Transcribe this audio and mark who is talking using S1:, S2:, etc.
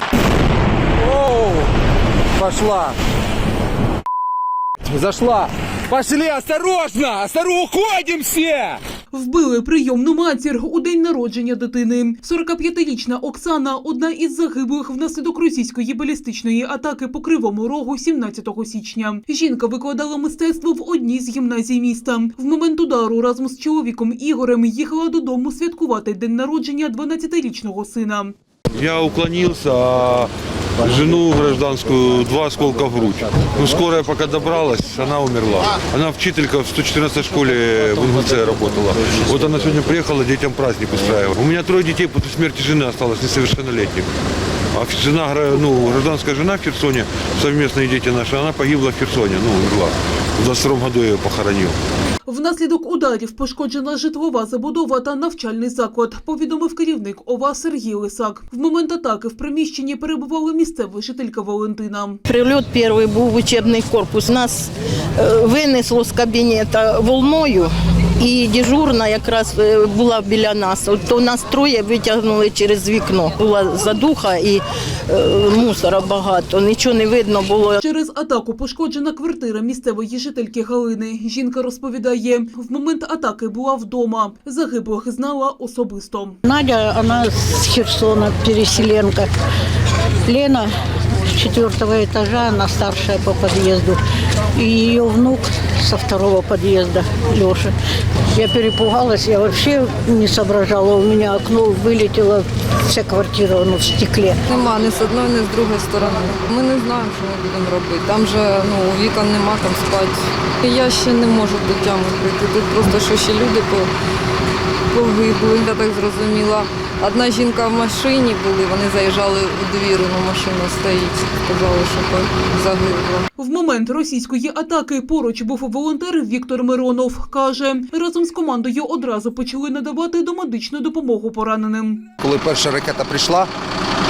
S1: Оу, пошла. Зашла. Пошли, осторожно, осторожно, уходим все.
S2: Вбили прийомну матір у день народження дитини. 45-річна Оксана – одна із загиблих внаслідок російської балістичної атаки по Кривому Рогу 17 січня. Жінка викладала мистецтво в одній з гімназій міста. В момент удару разом з чоловіком Ігорем їхала додому святкувати день народження 12-річного сина.
S3: Я уклонился, а жену гражданскую два осколка в грудь. Ну, скорая пока добралась, она умерла. Она вчителька в 114 школе в Ингульце работала. Вот она сегодня приехала детям праздник устраивать. У меня трое детей после смерти жены осталось несовершеннолетних. А жена, ну, гражданская жена в Херсоне, совместные дети наши, она погибла в Херсоне, ну, умерла. В 22 году я ее похоронил.
S2: Внаслідок ударів пошкоджена житлова забудова та навчальний заклад, повідомив керівник ОВА Сергій Лисак. В момент атаки в приміщенні перебувала місцева жителька Валентина.
S4: Прильот перший був в учебний корпус. Нас е, винесло з кабінету волною, і дежурна якраз е, була біля нас. От то нас троє витягнули через вікно. Була задуха і е, мусора багато. Нічого не видно було.
S2: Через атаку пошкоджена квартира місцевої жительки Галини. Жінка розповідає, в момент атаки була вдома. Загиблих знала особисто.
S5: Надя, она с Херсона, переселенка. Лена с четвертого этажа, она старшая по подъезду. И ее внук со второго подъезда, Леша. Я перепугалась, я вообще не соображала. У меня окно вылетело, вся квартира ну, в стекле.
S6: Нема ні з одної, ні з другої сторони. Ми не знаємо, що ми будемо робити. Там же ну, вікон нема, там спать. Я ще не можу до прийти. Тут просто що ще люди по погибли. Я так зрозуміла. Одна жінка в машині були, вони заїжджали у двір, ну машина стоїть. Сказали, що загибла.
S2: В момент російської атаки поруч був волонтер Віктор Миронов. Каже, разом з командою одразу почали надавати домедичну допомогу пораненим.
S1: Коли перша ракета прийшла,